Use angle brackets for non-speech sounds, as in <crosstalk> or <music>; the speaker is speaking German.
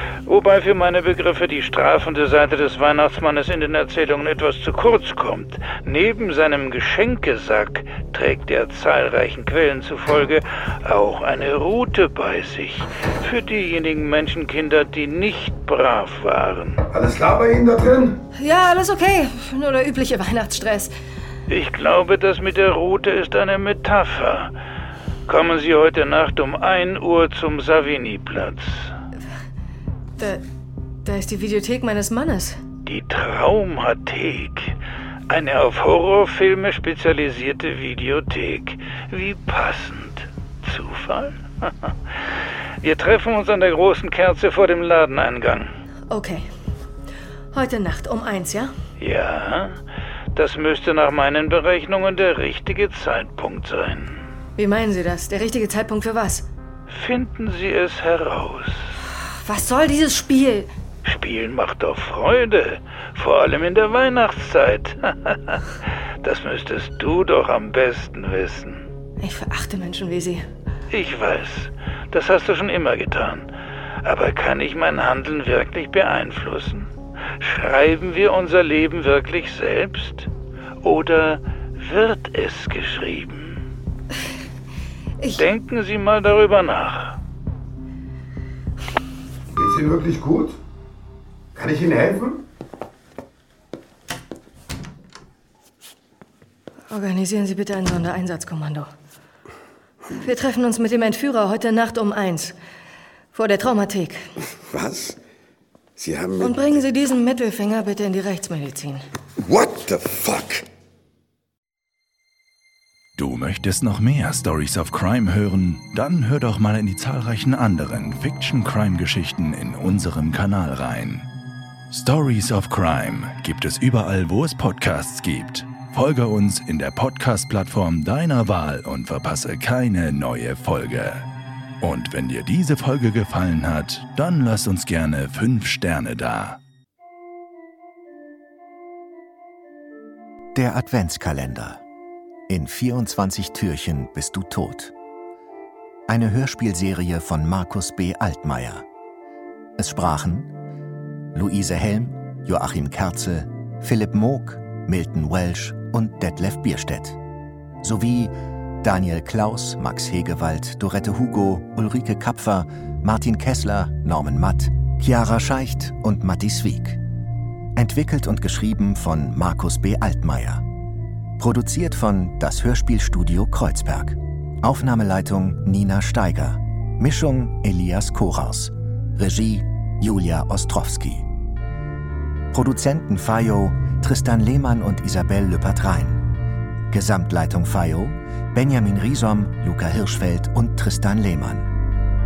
Wobei für meine Begriffe die strafende Seite des Weihnachtsmannes in den Erzählungen etwas zu kurz kommt. Neben seinem Geschenkesack trägt er zahlreichen Quellen zufolge auch eine Rute bei sich. Für diejenigen Menschenkinder, die nicht brav waren. Alles klar bei Ihnen da drin? Ja, alles okay. Nur der übliche Weihnachtsstress. Ich glaube, das mit der Rute ist eine Metapher. Kommen Sie heute Nacht um 1 Uhr zum Savigny-Platz. Da, da ist die Videothek meines Mannes. Die Traumathek. Eine auf Horrorfilme spezialisierte Videothek. Wie passend. Zufall? <laughs> Wir treffen uns an der großen Kerze vor dem Ladeneingang. Okay. Heute Nacht um eins, ja? Ja, das müsste nach meinen Berechnungen der richtige Zeitpunkt sein. Wie meinen Sie das? Der richtige Zeitpunkt für was? Finden Sie es heraus. Was soll dieses Spiel? Spielen macht doch Freude, vor allem in der Weihnachtszeit. <laughs> das müsstest du doch am besten wissen. Ich verachte Menschen wie Sie. Ich weiß, das hast du schon immer getan. Aber kann ich mein Handeln wirklich beeinflussen? Schreiben wir unser Leben wirklich selbst? Oder wird es geschrieben? Ich Denken Sie mal darüber nach. Geht's Ihnen wirklich gut? Kann ich Ihnen helfen? Organisieren Sie bitte ein Sondereinsatzkommando. Wir treffen uns mit dem Entführer heute Nacht um eins. Vor der Traumathek. Was? Sie haben Und bringen Sie diesen Mittelfinger bitte in die Rechtsmedizin. What the fuck? Du möchtest noch mehr Stories of Crime hören? Dann hör doch mal in die zahlreichen anderen Fiction-Crime-Geschichten in unserem Kanal rein. Stories of Crime gibt es überall, wo es Podcasts gibt. Folge uns in der Podcast-Plattform deiner Wahl und verpasse keine neue Folge. Und wenn dir diese Folge gefallen hat, dann lass uns gerne 5 Sterne da. Der Adventskalender. In 24 Türchen bist du tot. Eine Hörspielserie von Markus B. Altmaier. Es sprachen Luise Helm, Joachim Kerzel, Philipp Moog, Milton Welsh und Detlef Bierstedt. Sowie Daniel Klaus, Max Hegewald, Dorette Hugo, Ulrike Kapfer, Martin Kessler, Norman Matt, Chiara Scheicht und Matti Swieg. Entwickelt und geschrieben von Markus B. Altmaier. Produziert von Das Hörspielstudio Kreuzberg. Aufnahmeleitung Nina Steiger. Mischung Elias Koraus. Regie Julia Ostrowski. Produzenten Fayo Tristan Lehmann und Isabelle Lüppert-Rhein. Gesamtleitung Fayo Benjamin Riesom, Luca Hirschfeld und Tristan Lehmann.